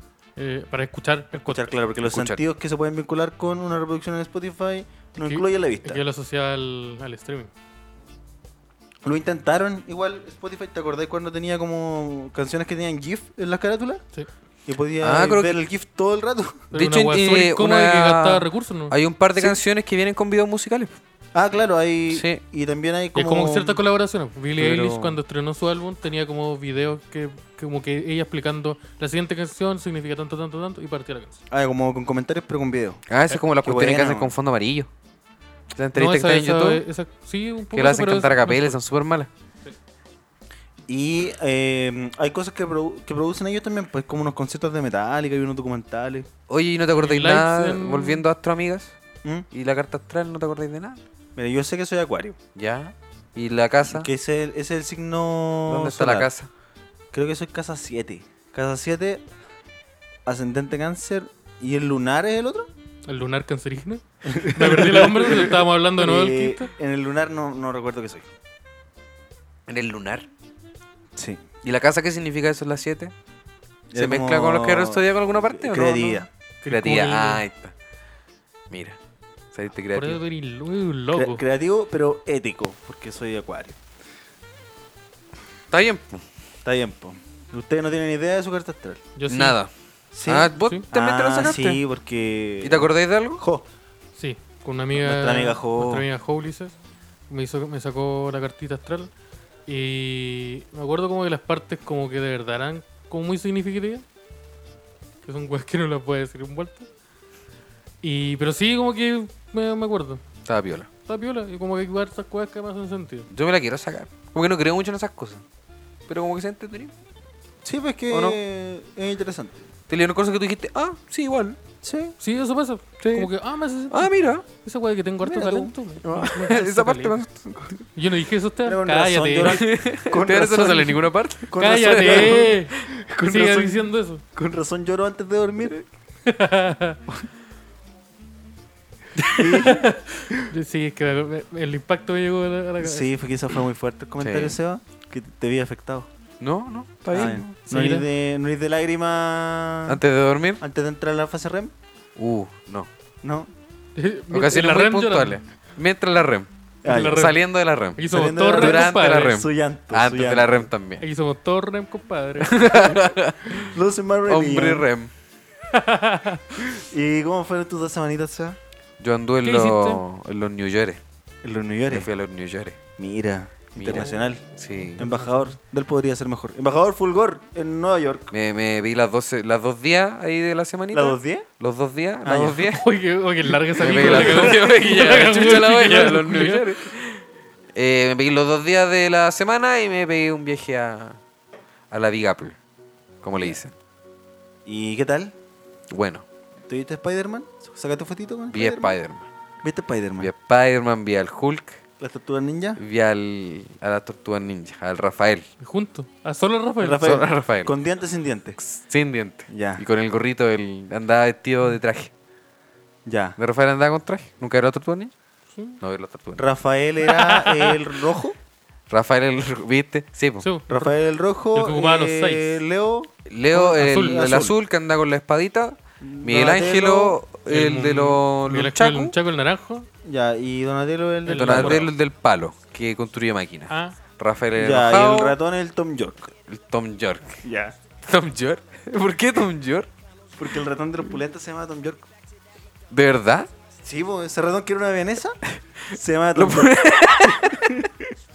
eh, para escuchar el Escuchar, podcast. claro, porque los Escuchar. sentidos que se pueden vincular con una reproducción en Spotify no Que- incluye la vista. Que yo lo asocié al, al streaming. Lo intentaron igual Spotify, ¿te acordás cuando tenía como canciones que tenían GIF en las carátulas? Sí. Y podía Ah, creo ver el GIF todo el rato. Pero De una hecho, hueá eh, súper incómoda una- que gastaba recursos, ¿no? Hay un par de canciones que vienen con videos musicales. Ah, claro, hay. Sí. Y también hay Que como. Es como cierta colaboración. Billie Pero- Eilish cuando estrenó su álbum tenía como videos que que como que ella explicando la siguiente canción significa tanto, tanto, tanto y partía la canción. Ah, como con comentarios, pero con video. Ah, esa es como las Qué cuestiones que buena, hacen man. con fondo amarillo. La entrevista esa- que está en esa- YouTube, esa- sí, un poco que la hacen pero cantar a es- capela, y son súper malas. Y eh, hay cosas que, produ- que producen ellos también, pues como unos conciertos de Metallica y unos documentales. Oye, ¿y no te acordáis Lights nada? en- Volviendo a Astro Amigas ¿Mm? y la carta astral, ¿no te acordáis de nada? Mira, yo sé que soy acuario, Ya. ¿Y la casa? que ese es el, ese es el signo... Ah. ¿Dónde está solar. la casa? Creo que soy casa 7. Casa 7, ascendente cáncer, ¿y el lunar es el otro? El lunar cancerígeno. Me perdí la conversación, estábamos hablando de nuevo del Eh, quinto. en el lunar no, no recuerdo qué soy. En el lunar. Sí. ¿Y la casa qué significa eso en las 7? ¿Se Es mezcla con los que como- estudian con alguna parte o no? Creatividad. Que Creativa. como que- Ah, ahí está. Mira. Saliste Por eso creativo. tú eres un Cre- loco. creativo, pero ético, porque soy acuario. Está bien. pues. po. Está bien, po. Ustedes no tienen idea de su carta astral. Yo sí. Nada. Sí. Ah, vos Sí. también te lo Ah, sacaste. Sí, porque... ¿Y te acordáis de algo? Jo. Sí, con una amiga. Nuestra amiga Jo. Nuestra amiga Jo Ulises, Me, hizo, me sacó la cartita astral. Y me acuerdo como que las partes como que de verdad eran como muy significativas. Que son cosas que no las puede decir un vuelto. Y, pero sí, como que me, me acuerdo. Estaba piola. Está piola. Y como que hay esas cosas que me hacen sentido. Yo me la quiero sacar. Como que no creo mucho en esas cosas. Pero como que se entretenido. Sí, pues que ¿O no? es interesante. Te leí una cosa que tú dijiste, ah, sí, igual. Sí. Sí, eso pasa. Sí. Como que, ah, me hace sentido. Ah, mira. Esa weá que tengo harto Mira tú. talento. me- me hace Esa parte caleta. más. Yo no dije eso, Esteban. Pero con Cállate. razón, Con Te eso no razón. sale en ninguna parte. Con razón, Cállate. Con Sigue razón. diciendo eso. con razón lloro antes de dormir. Y- Sí, es que me- me- el impacto me llegó a la, a la cabeza. sí, fue, quizás fue muy fuerte el comentario, Sí. Seba, que te vi afectado. No, no, está Ah, bien. ya. ¿No Sí, eres ya. de, no eres de lágrimas antes. Antes de dormir. de entrar a la fase REM? Uh, no. No. Ocasiones muy REM llorando. puntuales. Mientras la REM. Ah, La ya. REM. Saliendo de la REM. Aquí somos Saliendo todos de la- REM, Durante la compadre. REM. Su llanto. su Antes de la llanto. REM también. Aquí somos todos REM, compadre. Lucy Marilyn. Hombre REM. ¿Y cómo fueron tus dos semanitas, Seba? Yo anduve en, ¿Qué los- en los New York. En los New Yo York. fui a los New York. Mira, Mira. internacional. Sí. Embajador del podría ser mejor. Embajador Fulgor en Nueva York. Me, me vi las, 12, las dos días ahí de la semanita. ¿La 210? Los dos días. Ah, los ya. dos días. Oye, oye, larga esa Me película. pegué la- me pegué ya, la chucha la wea, los New York. Eh, me pegué los dos días de la semana y me pegué un viaje a, a la Big Apple. Como le dicen. ¿Y qué tal? Bueno, ¿Tuviste Spider-Man? ¿Sacaste fotito con vi Spider-Man. ¿Viste Spider-Man? Vi a Spider-Man, vi al Hulk, ¿La tortuga ninja? vi al, a la tortuga ninja, al Rafael. Juntos. A Ah, solo Rafael. Rafael. Solo Rafael. Con dientes sin dientes. Sin diente. Ya. Y con el gorrito, el andaba vestido de traje. Ya. ¿De Rafael andaba con traje? ¿Nunca era tortuga ninja? Sí. No, era la tortuga ninja. Rafael era el rojo. Rafael, el, ¿viste? Sí, po. Sí. Rafael el El rojo. que ocupaba los eh, seis. Leo. Leo, el Azul. el azul. Azul. que anda con la espadita. Miguel Donatello, Ángelo, el de los, Miguel Ángel, los chacos. el Chaco, el naranjo. Ya, y Donatello el del El Donatello, el del palo, que construye máquinas. Ah. Rafael el Ya, y enojado, el ratón el Tom York. el Tom York. Ya. ¿Tom York? ¿Por qué Tom York? Porque el ratón de los pulentas se llama Tom York. ¿De verdad? Sí, po, ese ratón que era una vienesa se llama Lo Tom York.